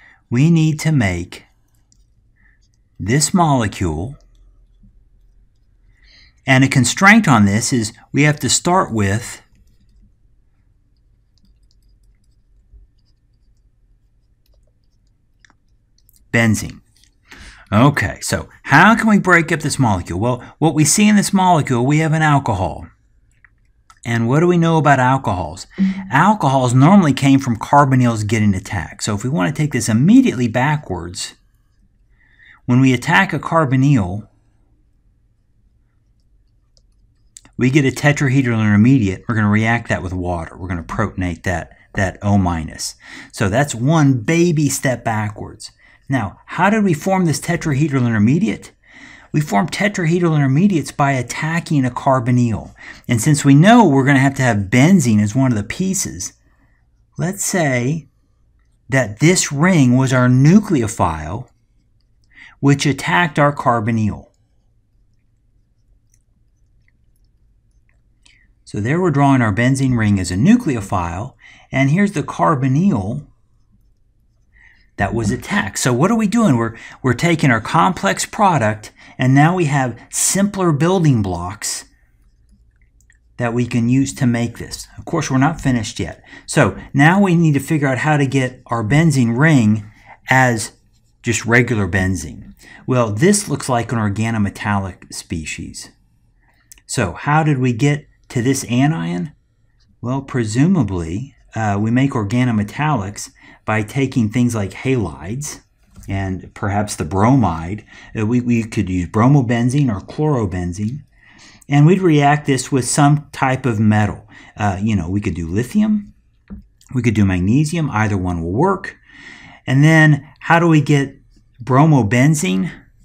We need to make this molecule, and a constraint on this is we have to start with benzene. Okay, so how can we break up this molecule? Well, what we see in this molecule, we have an alcohol. And what do we know about alcohols? Alcohols normally came from carbonyls getting attacked. So if we want to take this immediately backwards, when we attack a carbonyl, we get a tetrahedral intermediate. We're going to react that with water. We're going to protonate that, that O minus. So that's one baby step backwards. Now, how did we form this tetrahedral intermediate? We form tetrahedral intermediates by attacking a carbonyl. And since we know we're going to have to have benzene as one of the pieces, let's say that this ring was our nucleophile which attacked our carbonyl. So there we're drawing our benzene ring as a nucleophile, and here's the carbonyl that was attacked. So what are we doing? We're, we're taking our complex product and now we have simpler building blocks that we can use to make this. Of course, we're not finished yet. So now we need to figure out how to get our benzene ring as just regular benzene. Well, this looks like an organometallic species. So how did we get to this anion? Well, presumably uh, we make organometallics by taking things like halides and perhaps the bromide. Uh, we, we could use bromobenzene or chlorobenzene. And we'd react this with some type of metal. Uh, you know, we could do lithium, we could do magnesium, either one will work. And then how do we get bromobenzene?